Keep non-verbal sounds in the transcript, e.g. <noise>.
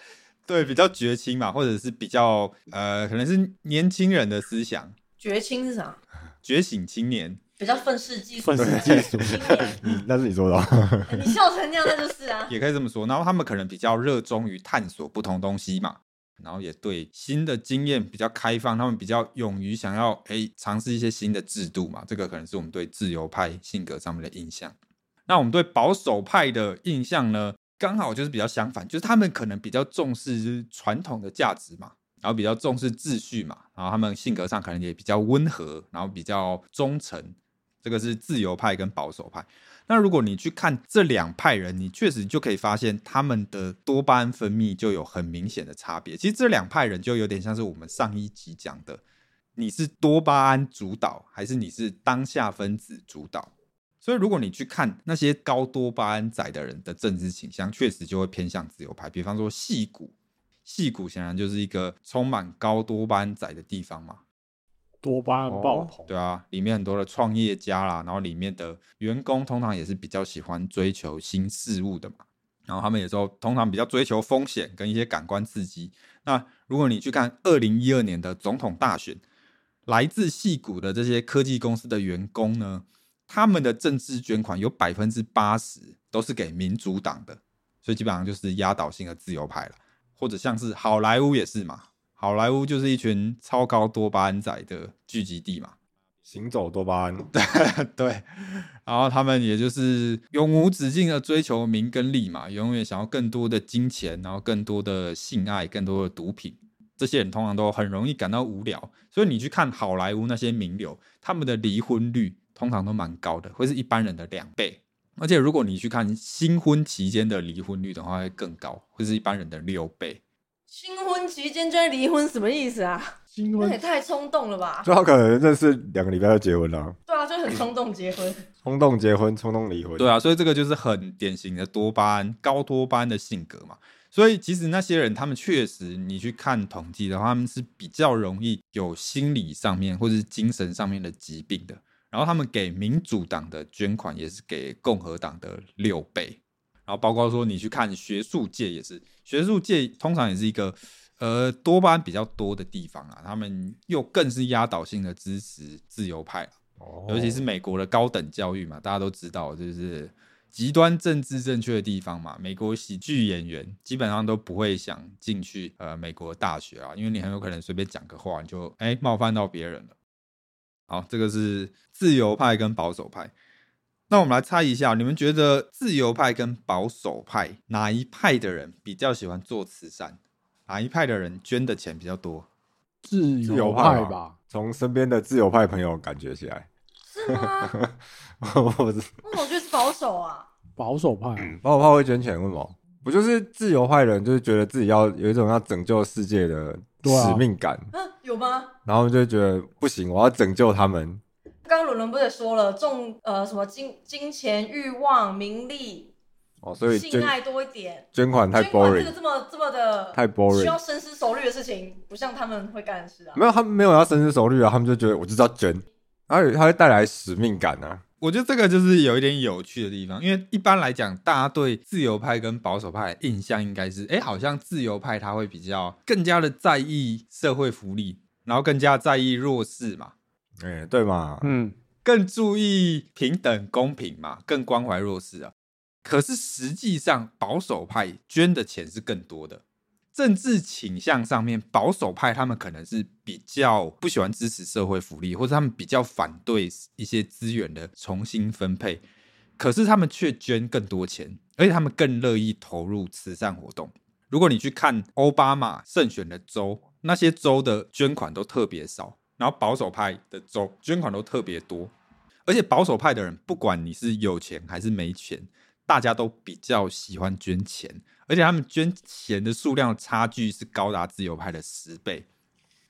对，比较绝情嘛，或者是比较呃，可能是年轻人的思想，绝亲是啥？觉醒青年。比较愤世嫉俗。愤世嫉俗青年 <laughs> 嗯那是你说的、哦，你笑成那样，那就是 <laughs> 啊。也可以这么说。然后他们可能比较热衷于探索不同东西嘛，然后也对新的经验比较开放，他们比较勇于想要诶尝试一些新的制度嘛。这个可能是我们对自由派性格上面的印象。那我们对保守派的印象呢，刚好就是比较相反，就是他们可能比较重视传统的价值嘛。然后比较重视秩序嘛，然后他们性格上可能也比较温和，然后比较忠诚，这个是自由派跟保守派。那如果你去看这两派人，你确实就可以发现他们的多巴胺分泌就有很明显的差别。其实这两派人就有点像是我们上一集讲的，你是多巴胺主导还是你是当下分子主导。所以如果你去看那些高多巴胺仔的人的政治倾向，确实就会偏向自由派。比方说戏骨，戏骨显然就是一个充满高多巴胺仔的地方嘛。多巴胺爆棚，对啊，里面很多的创业家啦，然后里面的员工通常也是比较喜欢追求新事物的嘛，然后他们也都通常比较追求风险跟一些感官刺激。那如果你去看二零一二年的总统大选，来自戏谷的这些科技公司的员工呢，他们的政治捐款有百分之八十都是给民主党的，所以基本上就是压倒性的自由派了。或者像是好莱坞也是嘛，好莱坞就是一群超高多巴胺仔的聚集地嘛，行走多巴胺，对，然后他们也就是永无止境的追求名跟利嘛，永远想要更多的金钱，然后更多的性爱，更多的毒品。这些人通常都很容易感到无聊，所以你去看好莱坞那些名流，他们的离婚率通常都蛮高的，会是一般人的两倍。而且如果你去看新婚期间的离婚率的话，会更高，会是一般人的六倍。新婚期间就要离婚，什么意思啊？新那婚也太冲动了吧？就他啊可能认识两个礼拜就结婚了、对啊，就很冲动结婚。 <laughs> 冲动结婚，冲动离婚。对啊，所以这个就是很典型的多巴胺高多巴胺的性格嘛。所以其实那些人，他们确实，你去看统计的话，他们是比较容易有心理上面或者是精神上面的疾病的。然后他们给民主党的捐款也是给共和党的六倍。然后包括说你去看学术界也是，学术界通常也是一个呃多巴胺比较多的地方啊，他们又更是压倒性的支持自由派啊哦，尤其是美国的高等教育嘛，大家都知道，就是极端政治正确的地方嘛。美国喜剧演员基本上都不会想进去呃美国大学啊，因为你很有可能随便讲个话，你就哎、冒犯到别人了。好，这个是自由派跟保守派。那我们来猜一下，你们觉得自由派跟保守派哪一派的人比较喜欢做慈善？哪一派的人捐的钱比较多？自自由由派派吧？，从身边的自由派朋友感觉起来， <laughs> 是吗？我不知为什么就是保守啊？保守派，保守派会捐钱，为什么？不就是自由派人，就是觉得自己要有一种要拯救世界的对啊使命感，啊，有吗？然后就觉得不行，我要拯救他们。刚刚伦伦不是也说了，重呃什么金金钱欲望、名利、哦，所以捐性爱多一点。捐款太捐款这 boring，个这么这么的太需要 boring，深思熟虑的事情，不像他们会干的事啊。没有他们没有要深思熟虑啊，他们就觉得我就知道捐，然后他会带来使命感啊。我觉得这个就是有一点有趣的地方，因为一般来讲，大家对自由派跟保守派的印象应该是，哎，好像自由派他会比较更加的在意社会福利，然后更加在意弱势嘛，哎、对嘛，嗯，更注意平等公平嘛，更关怀弱势啊。可是实际上，保守派捐的钱是更多的。政治倾向上面，保守派他们可能是比较不喜欢支持社会福利，或者他们比较反对一些资源的重新分配。可是他们却捐更多钱，而且他们更乐意投入慈善活动。如果你去看奥巴马胜选的州，那些州的捐款都特别少，然后保守派的州捐款都特别多，而且保守派的人，不管你是有钱还是没钱，大家都比较喜欢捐钱，而且他们捐钱的数量差距是高达自由派的十倍。